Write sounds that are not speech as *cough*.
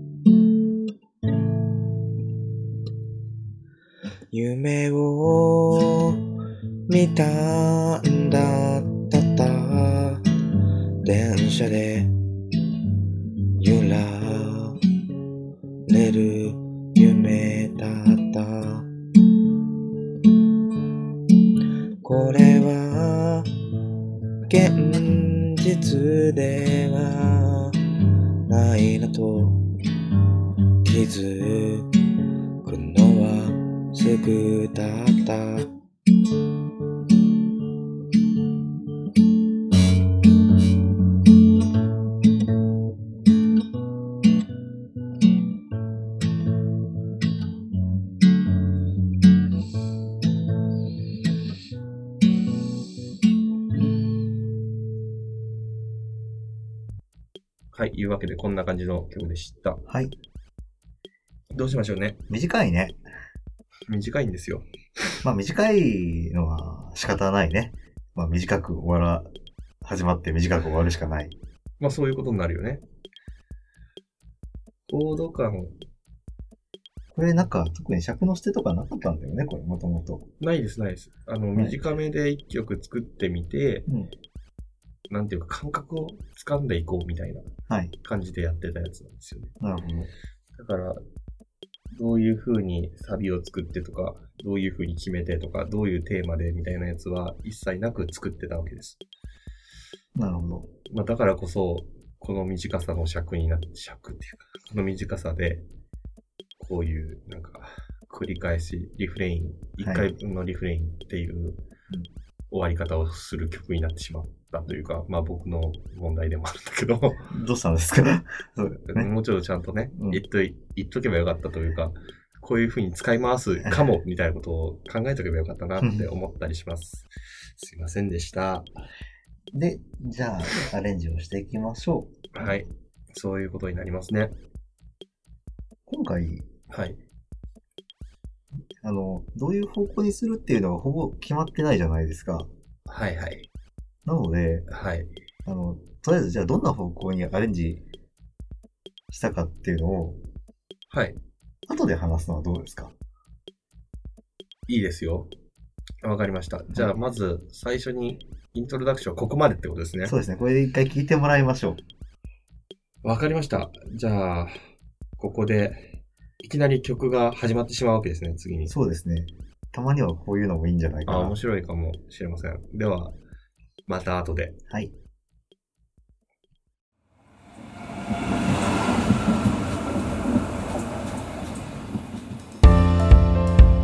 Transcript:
夢を見たんだったった電車で揺られる夢だったこれは現実ではないなと気づくのはすぐだったはい、いうわけでこんな感じの曲でした。はい。どうしましょうね。短いね。短いんですよ。まあ短いのは仕方ないね。まあ短く終わら、始まって短く終わるしかない。まあそういうことになるよね。コード感これなんか特に尺の捨てとかなかったんだよね、これもともと。ないです、ないです。あの、い短めで一曲作ってみて、うんなんていうか感覚を掴んでいこうみたいなはい。感じでやってたやつなんですよね。なるほだど。から、どういう風にサビを作ってとか、どういう風に決めてとか、どういうテーマでみたいなやつは一切なく作ってたわけです。なるほど。まあ、だからこそ、この短さの尺になって、尺っていうか、この短さで、こういう、なんか、繰り返し、リフレイン、一はい回分のリフレインっていう終わり方をする曲になってしまったというか、まあ僕の問題でもあるんだけど、どうしたんですか *laughs* そうだね。もうちょっとちゃんとね、うん言っとい、言っとけばよかったというか、こういう風に使い回すかも、みたいなことを考えとけばよかったなって思ったりします。すいませんでした。で、じゃあ、アレンジをしていきましょう。はい。。そういうことになりますね。今回、はい。あの、どういう方向にするっていうのはほぼ決まってないじゃないですか。はいはい。なので、はい。あの、とりあえずじゃあどんな方向にアレンジしたかっていうのを、はい。後で話すのはどうですかいいですよ。わかりました。じゃあ、まず最初に、イントロダクションはここまでってことですね。そうですね。これで一回聞いてもらいましょう。わかりました。じゃあ、ここで、いきなり曲が始まってしまうわけですね、次に。そうですね。たまにはこういうのもいいんじゃないかあ、な。面白いかもしれません。では、また後で。はい。